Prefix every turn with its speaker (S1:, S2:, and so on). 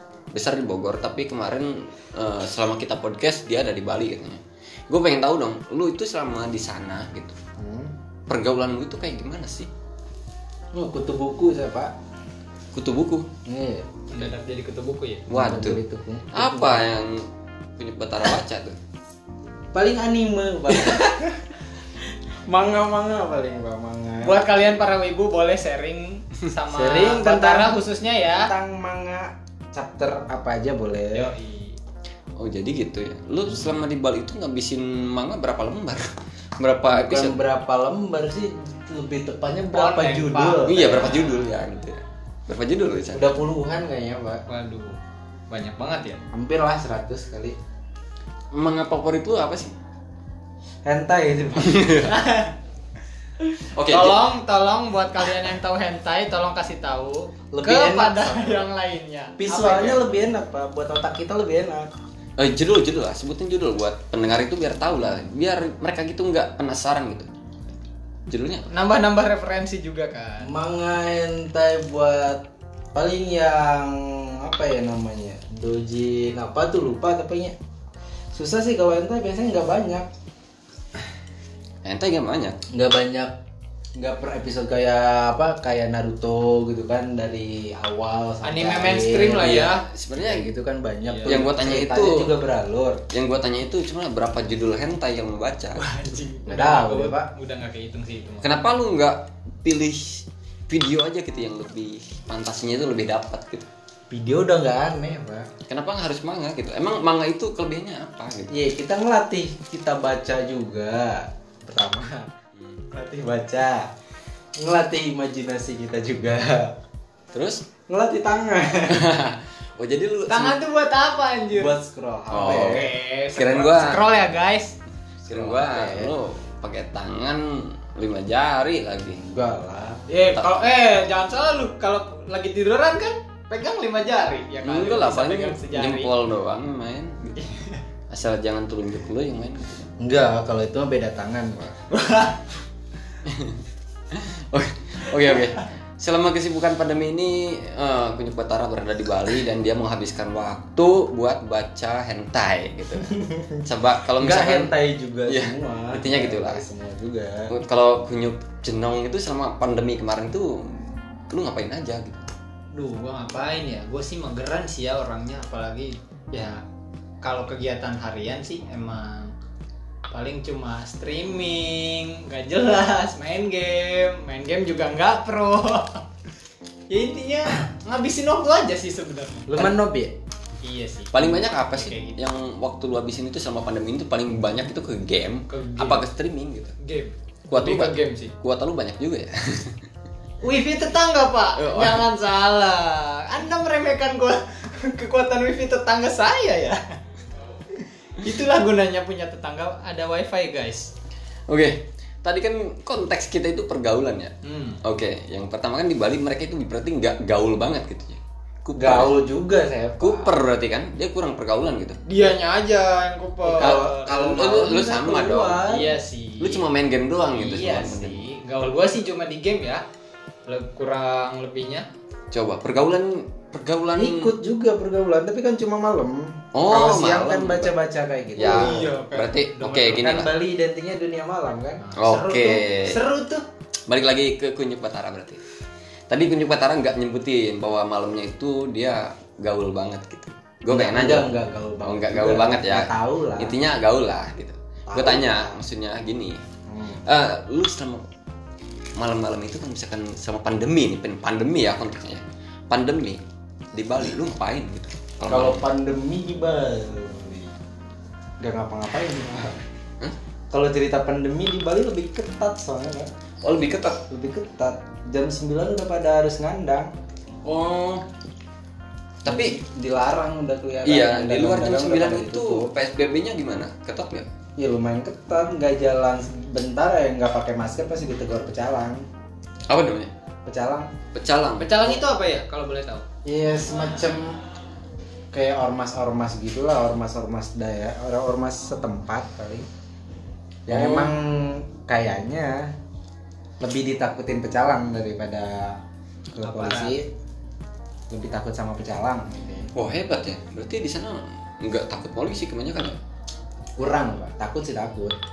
S1: besar di Bogor, tapi kemarin eh, selama kita podcast dia ada di Bali katanya. Gue pengen tahu dong, lu itu selama di sana gitu,
S2: Hmm.
S1: pergaulan lu itu kayak gimana sih?
S2: Lu kutu buku saya, Pak.
S1: Kutu buku, Iya.
S2: Nih.
S3: Mendadak jadi ketua buku ya.
S1: waduh.
S2: itu punya.
S1: Apa yang punya Batara baca tuh?
S2: Paling anime, Bang. Manga-manga paling, Bang, manga.
S3: Buat kalian para wibu boleh sharing sama
S2: Sharing tentang-
S3: Batara khususnya ya.
S2: tentang manga chapter apa aja boleh
S3: Yoi.
S1: Oh jadi gitu ya. Lu selama di Bali itu ngabisin manga berapa lembar? Berapa
S2: bukan
S1: episode?
S2: berapa lembar sih lebih tepatnya berapa
S3: Koneng,
S2: judul
S1: Iya berapa judul ya gitu ya. Berapa judul di sana?
S2: udah puluhan kayaknya pak
S3: Waduh, banyak banget ya.
S2: hampir lah 100 kali
S1: Manga favorit lu apa sih?
S2: hentai itu pak
S1: Oke.
S3: tolong, tolong buat kalian yang tahu hentai, tolong kasih tahu
S2: Lebih
S3: kepada
S2: enak soalnya.
S3: yang lainnya. Apa
S2: visualnya
S3: ya?
S2: lebih enak pak buat otak kita lebih enak
S1: Eh, judul judul lah, sebutin judul buat pendengar itu biar tahu lah, biar mereka gitu nggak penasaran gitu. Judulnya apa?
S3: nambah-nambah referensi juga kan.
S2: manga hentai buat paling yang apa ya namanya dojin apa tuh lupa tapi ya susah sih kalau hentai biasanya nggak banyak
S1: Hentai gak banyak.
S2: nggak banyak nggak per episode kayak apa kayak Naruto gitu kan dari awal sampai
S3: Anime
S2: akhir.
S3: mainstream
S2: Ah, iya.
S3: lah ya.
S1: Iya, Sebenarnya
S2: Kayak gitu kan banyak
S3: Iya.
S2: tuh.
S1: Yang gua tanya
S2: Ceritanya
S1: itu-
S2: juga beralur
S1: yang gua tanya itu cuma berapa judul hentai yang lu baca
S3: Anjing.
S2: Nggak
S3: Udah
S2: tahu
S3: nggak-
S2: deh, Pak.
S3: Udah nggak kehitung sih itu. mah.
S1: kenapa lu nggak pilih video aja gitu yang lebih fantasinya itu lebih dapat gitu
S2: video udah nggak aneh pak
S1: kenapa nggak harus manga gitu emang manga itu kelebihannya apa gitu
S2: ya kita ngelatih kita baca juga pertama ngelatih baca ngelatih imajinasi kita juga
S1: terus
S2: ngelatih tangan
S1: oh jadi lu
S3: Tangan tuh buat apa anjir?
S2: buat scroll HP
S1: Oh,
S3: Oke,
S1: Kirain
S3: scroll-
S1: gua.
S3: Scroll ya guys.
S1: kira gua ya,
S2: Oke.
S1: lu pakai tangan lima jari lagi
S2: enggak lah
S3: Eh, kalau eh jangan salah lu kalau lagi tiduran kan pegang lima jari ya kan.
S1: enggak lah
S3: Bisa
S1: paling
S3: pegang sejari.
S1: jempol doang main gitu. asal jangan telunjuk lu yang main gitu.
S2: enggak kalau itu mah beda tangan pak
S1: Oke, oke, oke. Selama kesibukan pandemi ini, eh, Kunjung Batara berada di Bali dan dia menghabiskan waktu buat baca hentai gitu. Coba kalau
S2: enggak
S1: misalkan
S2: hentai juga
S1: Iya,
S2: semua
S1: intinya gitu lah.
S2: semua juga
S1: kalau Kunyup Jenong itu selama pandemi kemarin tuh lu ngapain aja gitu.
S3: Duh, gua ngapain ya? Gua sih mageran sih ya orangnya apalagi ya kalau kegiatan harian sih emang paling cuma streaming, nggak jelas, main game, main game juga nggak pro. ya intinya ngabisin waktu aja sih sebenarnya.
S2: lu mah nob ya
S3: Iya sih.
S1: Paling banyak apa sih
S3: Kayak gitu.
S1: yang waktu lu habisin itu selama pandemi itu paling banyak itu ke game,
S3: Ke game.
S1: apa ke streaming gitu.
S3: game?
S1: Kuat
S3: Lebih
S1: juga.
S3: ke game sih.
S1: Kuota lu banyak juga ya.
S3: Wifi tetangga pak,
S1: Oh,
S3: jangan salah. Anda meremehkan gua kekuatan wifi tetangga saya ya. Itulah gunanya punya tetangga ada wifi guys.
S1: Oke, tadi kan konteks kita itu pergaulan ya.
S3: Hmm.
S1: Oke, yang pertama kan di Bali mereka itu berarti nggak gaul banget gitu ya. Kuper.
S2: gaul juga saya Pak.
S1: Kuper berarti kan dia kurang pergaulan gitu.
S3: Dianya aja yang kuper.
S1: Kalau- kalau
S2: mau
S1: lu- lu
S2: bisa
S1: sama dong.
S2: keluar.
S3: iya sih.
S1: Lu cuma main game doang gitu.
S3: Iya
S1: cuma main game.
S3: sih. Gaul gua sih cuma di game ya. Le- kurang lebihnya.
S1: Coba pergaulan pergaulan
S2: ikut juga pergaulan tapi kan cuma malam
S1: Oh,
S2: kalau siang
S1: malam.
S2: kan baca-baca kayak gitu
S1: Ya,
S3: Iya, kayak
S1: berarti
S3: denger-
S1: oke gini
S2: kan
S1: lah. Nah.
S2: Bali identiknya dunia malam kan
S3: Seru
S1: Oke.
S3: tuh. Seru tuh.
S1: Balik lagi ke Kunjung Batara berarti. Tadi Kunjung Batara nggak nyebutin bahwa malamnya itu dia gaul banget gitu. Gue pengen
S2: Enggak,
S1: aja.
S2: enggak gaul banget
S1: Oh, nggak
S2: juga.
S1: gaul banget ya.
S2: Nggak tahu lah.
S1: Intinya gaul lah gitu. Gue
S2: Tahu.
S1: tanya, maksudnya gini.
S2: Hmm.
S1: Eh, lu selama malam-malam itu kan misalkan sama pandemi nih, pen- pandemi ya konteksnya. Pandemi di Bali lu ngapain gitu?
S2: kalau
S1: malam?
S2: pandemi di Bali nggak ngapa-ngapain Pak.
S1: Hmm?
S2: kalau cerita pandemi di Bali lebih ketat soalnya kan
S1: oh, lebih ketat.
S2: lebih ketat jam 9 udah pada harus ngandang
S1: Oh. Tapi
S2: dilarang udah kelihatan
S1: iya
S2: Ngandang-
S1: di luar jam
S2: ngandang
S1: 9
S2: udah pada
S1: itu
S2: ditutup.
S1: PSBB-nya gimana? Ketat nggak?
S2: ya lumayan ketat nggak jalan bentar ya nggak pakai masker pasti ditegur pecalang
S1: Apa namanya?
S2: pecalang
S1: Pecalang.
S3: Pecalang itu apa ya kalau boleh tahu?
S2: ya semacam kayak ormas-ormas gitulah ormas-ormas daya orang ormas setempat kali
S1: Oh.
S2: yang emang kayaknya lebih ditakutin pecalang daripada ke
S3: Aparat.
S2: polisi lebih takut sama pecalang gitu ya.
S1: Wah hebat ya. Berarti di sana nggak takut polisi kebanyakan ya?
S2: kurang pak takut sih takut